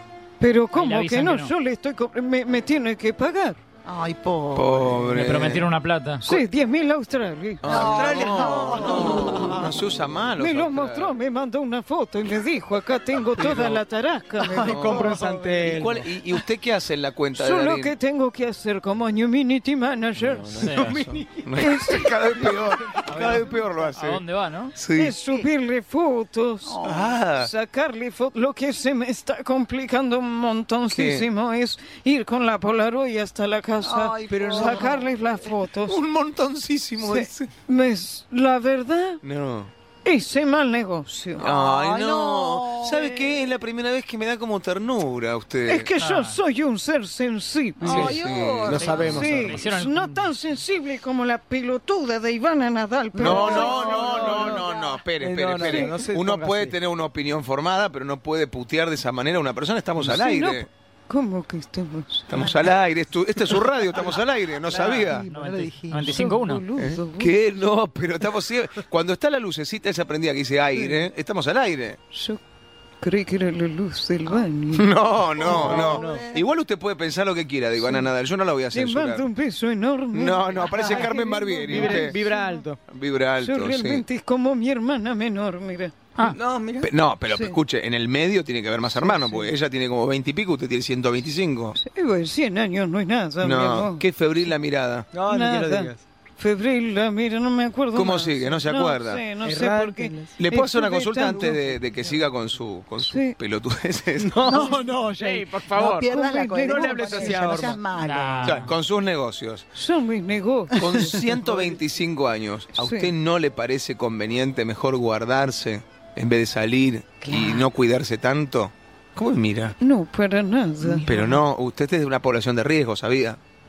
Pero le ¿cómo que avisan no? que no. Yo le estoy... co- Me, me tiene que pagar. Ay, pobre. Pobre. Me prometieron una plata. Sí, 10.000 mil australes. No, Australia, no, no, no. Ah, no se usa mal. Me los lo australes. mostró, me mandó una foto y me dijo, acá tengo toda la tarasca. me dijo. Compro un santel. ¿Y, cuál- y- y usted qué hace en la cuenta de Solo Darín? que tengo que hacer como Community Manager Sí, eso. No, cada vez peor, cada vez peor lo ¿A hace. dónde va, no? Sí. es subirle fotos, Ah, sacarle fotos. Lo que se me está complicando un montoncísimo es ir con la Polaroid hasta la casa, Ay, pero pobre. sacarles las fotos. un montoncísimo Sí. ese. Me Pues, es- la verdad, No. hice mal negocio. Ay, Ay, no. no. ¿Sabe qué? Es la primera vez que me da como ternura a usted. Es que yo Ah. soy un ser sensible. Ay, sí. horrible. Lo sabemos. Sí, Le hicieron- no tan sensible como la pelotuda de Ivana Nadal. Pero No, soy- no, no, no, no, no, espere, Eh, espere, no, no, espere. no se Uno ponga puede así. tener una opinión formada, pero no puede putear de esa manera a una persona. Estamos al Sí, no, aire. ¿Cómo que estamos? Estamos al aire. Estu- Esta es su radio, estamos al aire. No sabía. no lo dijiste. 95-1. Boludo, ¿Eh? ¿Qué? No, pero estamos siempre. Cuando está la lucecita esa prendida que dice aire, estamos al aire. Yo creí que era la luz Ah. del baño. No, no, no. Igual usted puede pensar lo que quiera de Ivana Nadal. Yo no la voy a Te censurar. mando un beso enorme. No, no, parece Carmen Barbieri. Vibra, usted. vibra alto. Vibra Yo alto, sí. realmente es como mi hermana menor, mira. No, mira. Pe- No, pero Sí. escuche, en el medio tiene que haber más hermanos, porque ella tiene como 20 y pico, usted tiene 125. Llevo de 100 años, no es nada, mi No, amor. qué febril la mirada. No, ni que lo Nada. digas. Febril, eh, mira, no me acuerdo ¿Cómo más. sigue? No se acuerda. No sé, no sé Errante por en qué. las- ¿Le puedo hacer una Estuve consulta tan antes de, de que siga con su, con su Sí. pelotudeces? No, no, Jay, por No favor. pierdas la No coherencia. le hables con así ella, a No Norma. seas malo. Nah. O sea, con sus negocios. Son mis negocios. Con 125 años, ¿a Sí. usted no le parece conveniente mejor guardarse en vez de salir y no cuidarse tanto? ¿Cómo me mira? No, para nada. Pero no, usted es de una población de riesgo, ¿sabía?